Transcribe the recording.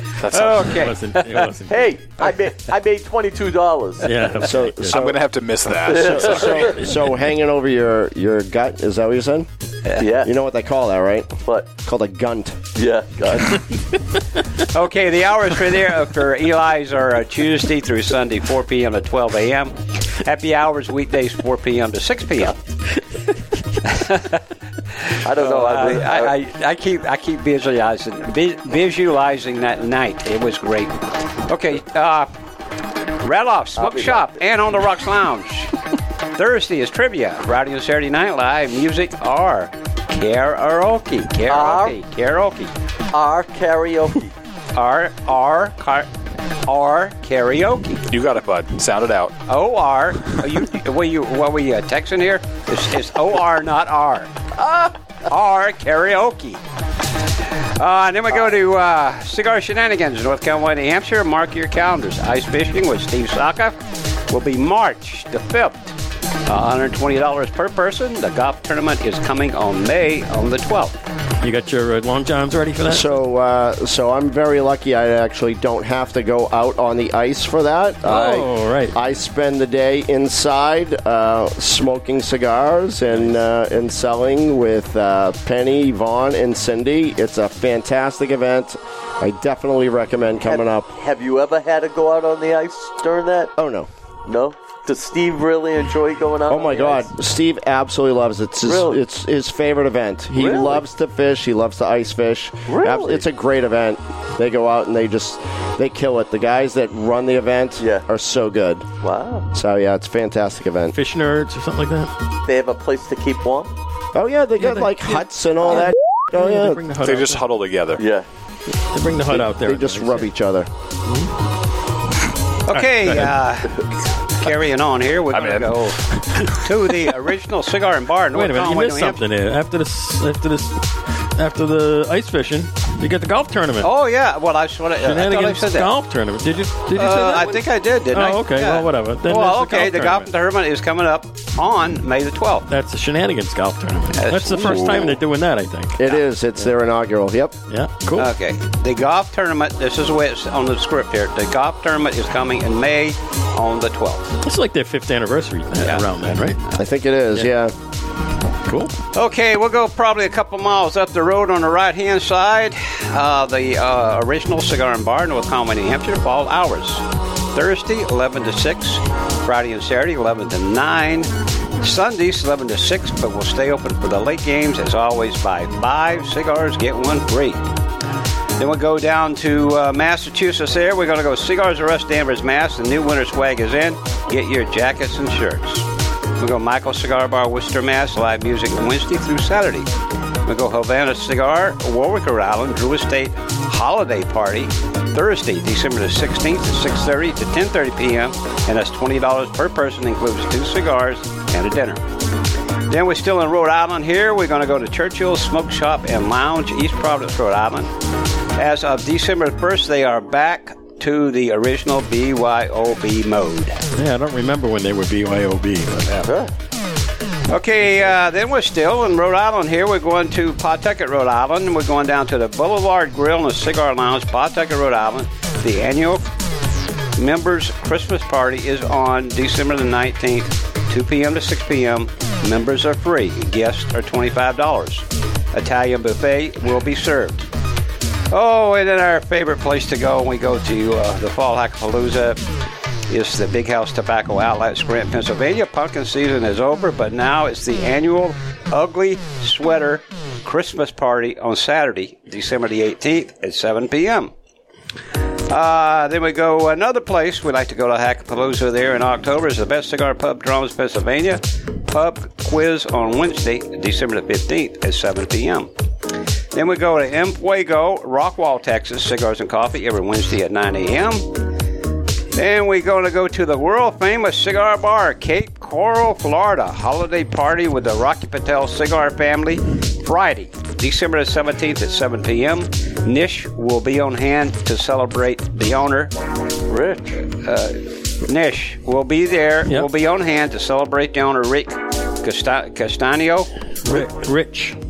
That's not, Okay. It wasn't, it wasn't. Hey, I made I made twenty two dollars. Yeah. So, I'm so, going to have to miss that. so, so, so hanging over your, your gut, is that what you said? Yeah, You know what they call that, right? but It's called a gunt. yeah, God. Okay, the hours for there for Eli's are uh, Tuesday through Sunday, 4 p.m. to 12 a.m. Happy hours weekdays, 4 p.m. to 6 p.m. I don't know. I, I, mean, I, Uh, I, I keep I keep visualizing vi- visualizing that night. It was great. Okay, uh, Red Off Smoke be Shop and on the Rocks Lounge. Thursday is trivia, Friday and Saturday Night Live, music or karaoke, karaoke, karaoke, our karaoke. r r car, r karaoke. you got it, bud. Sound it out. O R. Are you? Were you? What were you uh, texting here? It's, it's O R, not R. R karaoke. Uh, and then we go to uh, Cigar Shenanigans, North Carolina, New Hampshire. Mark your calendars. Ice fishing with Steve Saka will be March the 5th. Uh, $120 per person. The golf tournament is coming on May on the 12th. You got your uh, long johns ready for that? So, uh, so I'm very lucky. I actually don't have to go out on the ice for that. Oh, I, right. I spend the day inside, uh, smoking cigars and uh, and selling with uh, Penny, Vaughn, and Cindy. It's a fantastic event. I definitely recommend coming up. Have you ever had to go out on the ice during that? Oh no. No. Does Steve really enjoy going out? Oh on my the God! ice? Steve absolutely loves it. It's his, Really? it's his favorite event. He Really? loves to fish. He loves to ice fish. Really? Abs- It's a great event. They go out and they just they kill it. The guys that run the event Yeah. are so good. Wow. So yeah, it's a fantastic event. Fish nerds or something like that? They have a place to keep warm. Oh yeah, they got they- like yeah. huts and all that. Oh They yeah, bring the hut, They out, just huddle together. Yeah. they bring the hut out there. they just rub each other. Okay, uh, carrying on here, we're I'm going to in. go to the original cigar and bar. in Wait a North minute, you Conway, missed New Hampshire. something there. After this, after this, after the ice fishing, you got the golf tournament. Oh yeah, well I, sort of, I thought I Shenanigans said that. golf tournament. Did you? Did you say Uh, that? I one? think I did, didn't Oh, I? okay. Well, whatever. Then well, that's the okay. golf the golf tournament is coming up on May the 12th. That's the shenanigans golf tournament. That's- That's the first time Ooh. they're doing that, I think. It is. It's their inaugural. Yep. Yeah, cool. Okay. The golf tournament, this is where it's on the script here. The golf tournament is coming in May on the 12th. it's like their fifth anniversary Yeah. around then, right? I think it is. Yeah. Cool. Okay, we'll go probably a couple miles up the road on the right hand side. Uh, the uh, original cigar and bar, North Conway, New Hampshire, fall hours. Thursday, 11 to 6. Friday and Saturday, 11 to 9. Sundays, 11 to 6, but we'll stay open for the late games as always by 5 cigars, get one free. Then we'll go down to uh, Massachusetts there. We're going to go Cigars of Rust Danvers, Mass. The new winter swag is in. Get your jackets and shirts. We'll go Michael Cigar Bar, Worcester, Mass. Live music Wednesday through Saturday. We'll go Havana Cigar, Warwick, Rhode Island. Drew Estate Holiday Party. Thursday, December the 16th at 6.30 to 10.30 p.m. And that's $20 per person, includes two cigars and a dinner. Then we're still in Rhode Island here. We're going to go to Churchill's Smoke Shop and Lounge, East Providence, Rhode Island. As of December 1st, they are back to the original BYOB mode. Yeah, I don't remember when they were BYOB. Okay, uh, then we're still in Rhode Island here. We're going to Pawtucket, Rhode Island. We're going down to the Boulevard Grill and the Cigar Lounge, Pawtucket, Rhode Island. The annual members Christmas party is on December the 19th, 2 p.m. to 6 p.m. Members are free. Guests are $25. Italian buffet will be served. Oh, and then our favorite place to go when we go to uh, the Fall Hackapalooza is the Big House Tobacco Outlets, Grant, Pennsylvania. Pumpkin season is over, but now it's the annual Ugly Sweater Christmas Party on Saturday, December the 18th at 7 p.m. Uh, then we go another place we like to go to Hackapalooza there in October is the Best Cigar Pub, Drums, Pennsylvania. Pub quiz on Wednesday, December the 15th at 7 p.m. Then we go to M. Fuego, Rockwall, Texas, Cigars and Coffee every Wednesday at 9 a.m. Then we're going to go to the world famous cigar bar, Cape Coral, Florida. Holiday party with the Rocky Patel cigar family Friday, December the 17th at 7 p.m. Nish will be on hand to celebrate the owner. Rich. Uh, Nish will be there, Yep. will be on hand to celebrate the owner, Rick Casta- Castanio. Rich.